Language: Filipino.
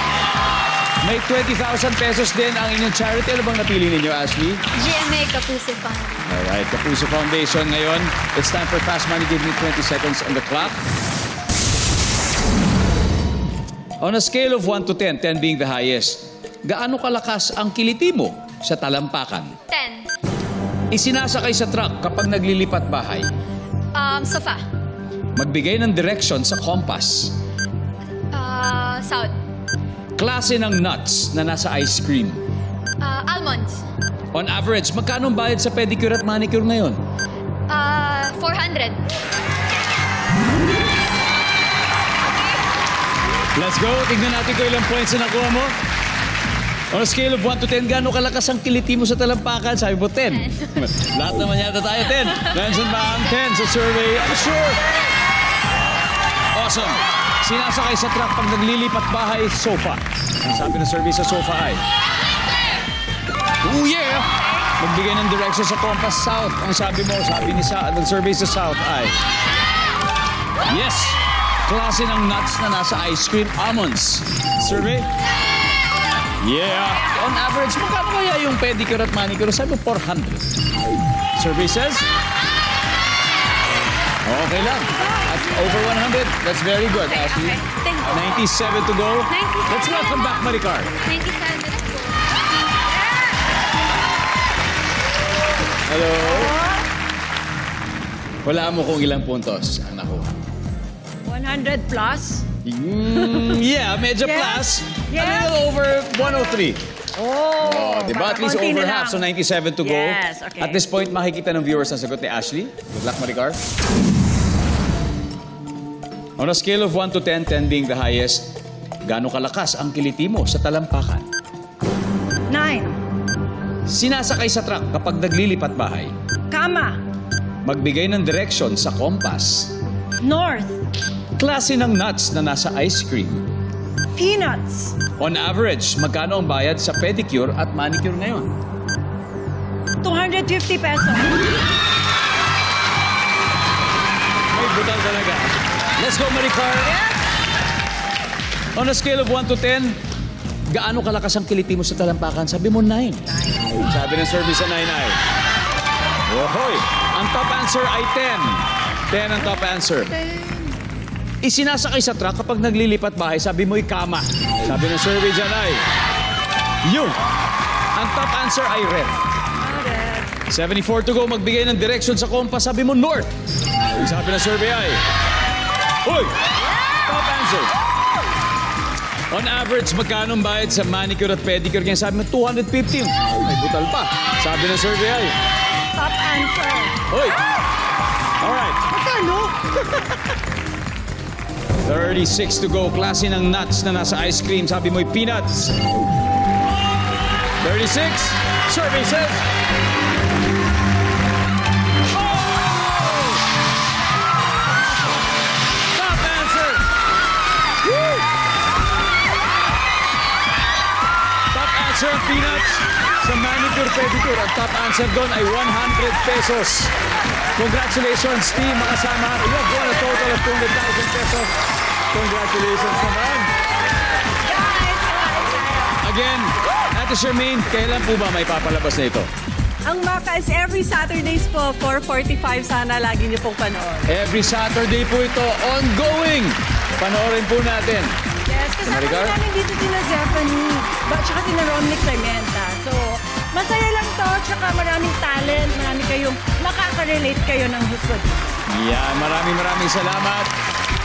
May 20,000 pesos din ang inyong charity. Ano bang napili ninyo, Ashley? GMA Kapuso Fund. Alright, Kapuso Foundation ngayon. It's time for fast money. Give me 20 seconds on the clock. On a scale of 1 to 10, 10 being the highest, gaano kalakas ang kiliti mo sa talampakan? 10. Isinasakay sa truck kapag naglilipat bahay. Um, sofa. Magbigay ng direction sa compass. Uh, south. Klase ng nuts na nasa ice cream. Uh, almonds. On average, magkano ang bayad sa pedicure at manicure ngayon? Uh, 400. Let's go. Tignan natin kung ilang points na nakuha mo. On a scale of 1 to 10, gaano kalakas ang kiliti mo sa talampakan? Sabi mo 10. Lahat naman yata tayo 10. Nandiyan ba ang 10 sa survey? I'm sure. Awesome. Sinasakay sa truck pag naglilipat bahay, sofa. Ang sabi ng survey sa sofa ay... Oh yeah! Magbigay ng direction sa compass south. Ang sabi mo, sabi ni sa, ng survey sa south ay... Yes! Klase ng nuts na nasa ice cream, almonds. Survey? Yeah! On average, magkano kaya yung pedicure at manicure? Sabi mo, 400. Survey says? Okay lang. At over 100. That's very good, Okay, Ashley. okay. Thank you. 97 to go. 97. Let's welcome back Maricar. 97. Hello? Wala mo kung ilang puntos ang nakuha. 100 plus? Mm, yeah, medyo Yes. plus. A Yes. little over 103. Oh, Oh, di ba? At least konti over na half. lang. So 97 to go. Yes, okay. At this point, makikita ng viewers ang sagot ni Ashley. Good luck, Maricar. On a scale of 1 to 10, 10 being the highest, gaano kalakas ang kiliti mo sa talampakan? Nine. Sinasakay sa truck kapag naglilipat bahay. Kama. Magbigay ng direction sa compass. North. Klase ng nuts na nasa ice cream. Peanuts. On average, magkano ang bayad sa pedicure at manicure ngayon? 250 pesos. May butal talaga. Let's go, Maricar. On a scale of 1 to 10, gaano kalakas ang kiliti mo sa talampakan? Sabi mo 9. Sabi ng service sa 9 ay... Ohoy! Ang top answer ay 10. 10 ang top answer. Isinasakay sa truck kapag naglilipat bahay, sabi mo kama. Sabi ng survey dyan ay... Yung. Ang top answer ay red. 74 to go, magbigay ng direction sa compass, sabi mo north. Sabi ng survey ay... Uy! Top answer. On average, magkano ang bayad sa manicure at pedicure? Kaya sabi mo, 250. Ay, butal pa. Sabi ng survey ay... Top answer. Uy! Alright. Magkano? 36 to go. Klase ng nuts na nasa ice cream. Sabi mo'y peanuts. 36. Survey says... Answer, peanuts. Sa manicure pedicure, ang top answer doon ay 100 pesos. Congratulations, team makasama. You have won a total of 200,000 pesos. Congratulations naman. Again, Ate Charmaine, kailan po ba may papalabas na ito? Ang Maka is every Saturdays po, 4.45. Sana lagi niyo pong panood. Every Saturday po ito, ongoing. Panoorin po natin. Yes, kasama Maricar? namin dito sina Zephanie, ba, tsaka sina Romnick Clementa. So, masaya lang to, tsaka maraming talent, marami kayong, makaka-relate kayo ng gusto. Yan, maraming maraming salamat.